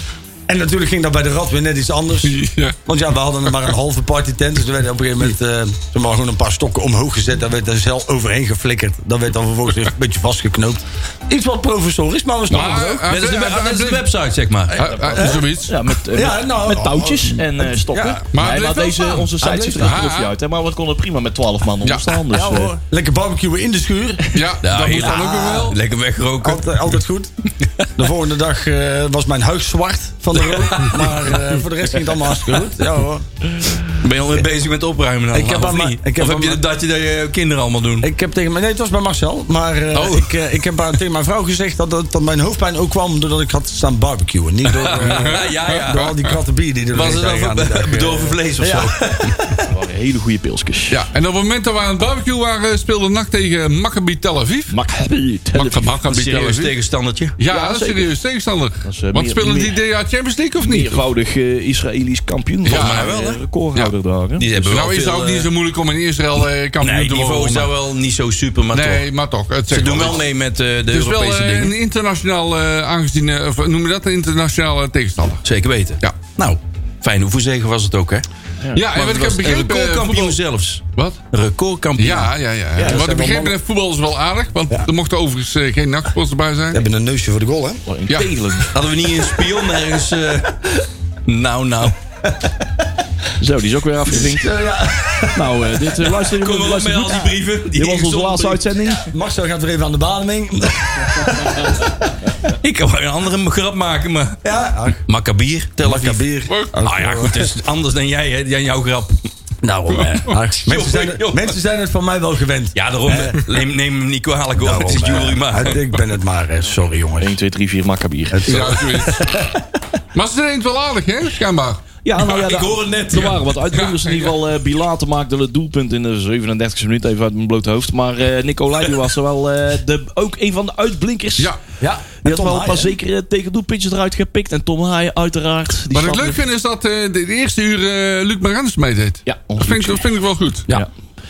En natuurlijk ging dat bij de Rad weer net iets anders. Ja. Want ja, we hadden maar een halve party tent. Dus er werden op een gegeven moment eh, zeg maar, gewoon een paar stokken omhoog gezet. Daar werd er zelf overheen geflikkerd. Dat werd dan vervolgens weer een beetje vastgeknoopt. Iets wat professorisch, maar we snappen het Maar, ook. eh, net als de, eh, net als de eh, website, zeg maar. eh, eh, Zoiets. Ja, met, eh, Ja, met, nou, met touwtjes en eh, stokken. ja. Maar maar het nee, bleef maar wel deze, staan. onze Het site bleef ziet er staan. profi uit, hè, maar we konden prima met 12 man onderstaan. Dus, Ja, eh, hoor. Lekker barbecuen in de schuur. Ja, dat moet dan ook nog wel. Lekker wegroken. Altijd, altijd goed. De volgende dag eh, was mijn huis zwart van de rook. Maar eh, voor de rest ging het allemaal hartstikke goed. Ja hoor. ben je al mee bezig met opruimen dan? Ik heb of aan niet? mijn- ik heb of heb aan je mijn- dat je dat je kinderen allemaal doen? Ik heb tegen mijn, nee, het was bij Marcel. Maar eh, Oh. ik, eh, ik heb aan- tegen mijn vrouw gezegd dat, dat, dat mijn hoofdpijn ook kwam doordat ik had staan barbecuen. Niet door, eh, Ja, ja, ja. door al die kratten bier die er Was doorheen het zijn over gegaan die dag, be- eh. bedorven vlees of Ja. zo? Dat waren hele goede pilsjes. Ja, en op het moment dat we aan het barbecue waren, speelde NAC tegen Maccabi Tel Aviv. Maccabi Tel Aviv. Maccabi, Een Maccabi Tel serieus Aviv. tegenstandertje. Ja, Ja, dat is zeker. serieus tegenstander. Dat is, eh, Want meer- spelen die meer- dit jaar Champions League of niet? Meervoudig eh, Israëlisch kampioen. Ja, Volgens mij wel, hè? eh, Recordhouder daar. hè? Die hebben Nou wel is het veel, ook niet eh, zo moeilijk om in Israël eh, kampioen Nee, het te niveau is worden. daar wel niet zo super, maar toch. Nee, maar toch. Het Ze zegt doen wel iets. mee met eh, de Het is wel Europese eh, dingen. een internationaal eh, aangezien, eh, of noem je dat, een internationale tegenstander. Zeker weten. Ja. Nou, fijn hoeverzegen was het ook, hè? Ja, en Maar wat ik heb het was een begrepen... eh, recordkampioen voetbal- zelfs. Wat? Recordkampioen. Ja, ja, ja. dat wat zijn ik wel begrepen mannen. heb, voetbal is wel aardig. Want Ja. er mochten overigens eh, geen nachtsporters bij We zijn. hebben een neusje voor de goal, hè? Wat een Ja. tegelen. Hadden we niet een spion ergens... eh, nou, nou. Zo, die is ook weer afgevinkt. Nou, eh, dit eh, luister je Kom op luister met al goed. die brieven. Die Dit was onze ingezonden laatste brieven. uitzending. Marcel gaat weer even aan de bademing. Ik kan wel een andere grap maken, maar... Ja, Maccabier, Tel Aviv. bier. Nou ja, goed, het is anders dan jij, hè? Dan jouw grap. Nou, eh, ach, mensen, zijn, jongen. mensen zijn het van mij wel gewend. Ja, daarom. eh, Neem, neem hem niet kwalijk, hoor. Daarom, het is eh, jullie maar. het- Ik ben het maar, eh, sorry 1, jongens. 2, 3, 4, Maccabier. Het, Ja, zoiets. maar ze zijn het wel aardig, hè? Schijnbaar. Ja, nou ja, Ik daar- hoor het net. Er waren wat uitbunders in ieder geval. eh Bilate maakte het doelpunt in de 37e minuut, even uit mijn blote hoofd. Maar eh Nico Leijer was er wel eh, de, ook een van de uitblinkers. Ja. ja, Die en had Tom wel een Haaien. paar zekere tegen doelpuntjes eruit gepikt. En Tom Haaien uiteraard. Die Wat ik snapte- leuk vind is dat eh, de, de eerste uur eh, Luc Marens meedeed. Ja, dat vind, ik, dat vind ik wel goed. Ja.